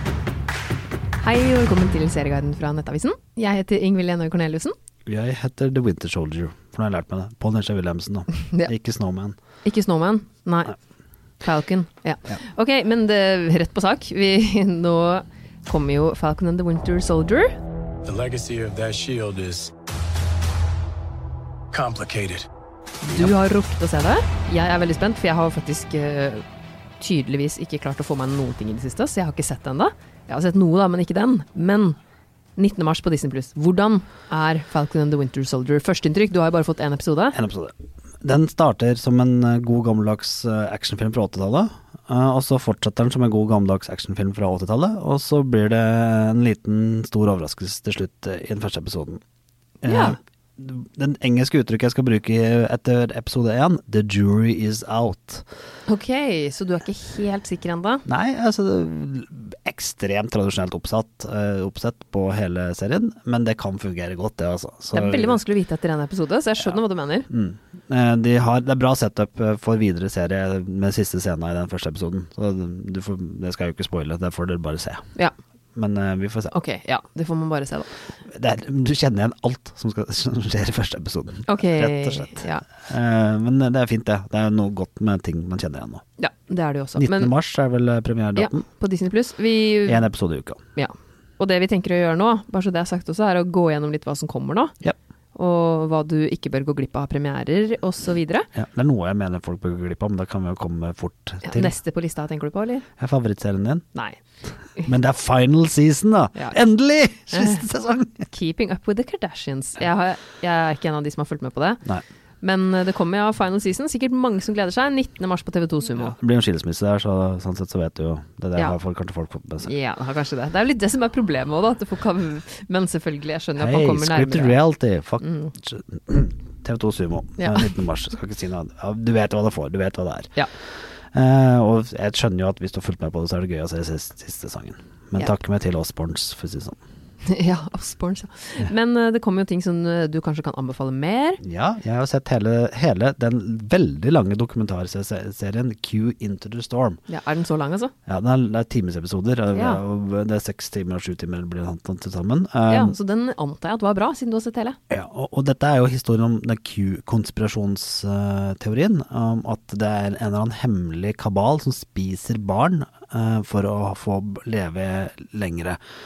Hei og velkommen til Serieguiden fra Nettavisen. Jeg heter Ingvild Enøy Corneliussen. Jeg heter The Winter Soldier, for nå har jeg lært meg det. Paul Nesje Wilhelmsen, da. Ja. Ikke Snowman. Ikke Snowman. Nei. Nei. Falcon. Ja. Ok, men det, rett på sak. Vi, nå kommer jo Falcon and the Winter Soldier. The legacy of that shield is complicated. Du har rukket å se det. Jeg er veldig spent, for jeg har faktisk eh, tydeligvis ikke klart å få meg noen ting i det siste, så jeg har ikke sett den ennå. Jeg har sett noe, da, men ikke den. Men 19. mars på Disney Pluss. Hvordan er Falcon and the Winter Soldier? Førsteinntrykk, du har jo bare fått én episode. En episode. Den starter som en eh, god gammeldags eh, actionfilm fra 80-tallet. eh, Og så fortsetter den som en god gammeldags actionfilm fra 80-tallet. Og så blir det en liten, stor overraskelse til slutt eh, i den første episoden. Eh, Ja. Den engelske uttrykket jeg skal bruke etter episode én, 'the jury is out'. Ok, så du er ikke helt sikker ennå? Nei, altså det er ekstremt tradisjonelt oppsatt, eh, oppsett på hele serien, men det kan fungere godt, det altså. Så- Det er veldig vanskelig å vite etter én episode, så jeg skjønner hva du mener. Mm. Eh, De har, det er bra setup eh, for videre serie med siste scena i den første episoden. Så du får, det skal jeg jo ikke spoile, det får dere bare se. Ja, Men eh, vi får se. ok, ja, det får man bare se, da. Det er, du kjenner igjen alt som, skal, som skjer i første episoden, Ok, rett og slett. Ja, Eh, Men det er fint, det. Det er noe godt med ting man kjenner igjen nå. ja det er det jo også. 19. Men mars er vel eh, ja, premieredaten. på Disney Pluss vi- Én episode i uka. ja. Og det vi tenker å gjøre nå, bare så det er sagt også, er å gå gjennom litt hva som kommer nå. Ja. Og hva du ikke bør gå glipp av av premierer, osv. Ja, det er noe jeg mener folk bør gå glipp av, men da kan vi jo komme fort Ja, til. neste på lista tenker du på, eller? Det er favorittserien din. Nei. Men det er final season, da! Ja. Endelig! Siste sesong! Keeping up with the Kardashians. Jeg, har, jeg er ikke en av de som har fulgt med på det. Nei. Men eh, det kommer ja, final season. Sikkert mange som gleder seg. 19. mars på TV2 Sumo. Det blir jo en skilsmisse der, så sånn sett så vet du jo Det der Ja. har folk, kanskje folk fått med seg. Ja, det har kanskje det. Det er jo litt det som er problemet òg, da. At folk kan, men selvfølgelig, jeg skjønner at Hei, man kommer scripted nærmere. Mm. reality! Fuck TV2 Sumo. Ja. Eh, 19. mars. Skal ikke si noe annet. Ja, du vet hva du får, du vet hva det er. Ja. Eh, og jeg skjønner jo at hvis du har fulgt med på det, så er det gøy å se siste, siste sangen. Men Ja. takk med til oss, Borns, for å si det sånn. ja, Osborns, ja. Men eh, det kommer jo ting som eh, du kanskje kan anbefale mer. Ja, jeg har sett hele, hele den veldig lange dokumentarserien Q Into the Storm. Ja, er den så lang, altså? Ja, det er, det er timesepisoder. og- Ja. og Det er seks timer og sju timer blir det antatt til sammen. Ja, Um, Så den antar jeg at var bra, siden du har sett hele. ja, og, og dette er jo historien om den Q-konspirasjonsteorien. Om at det er en eller annen hemmelig kabal som spiser barn eh, for å få b- leve lengre.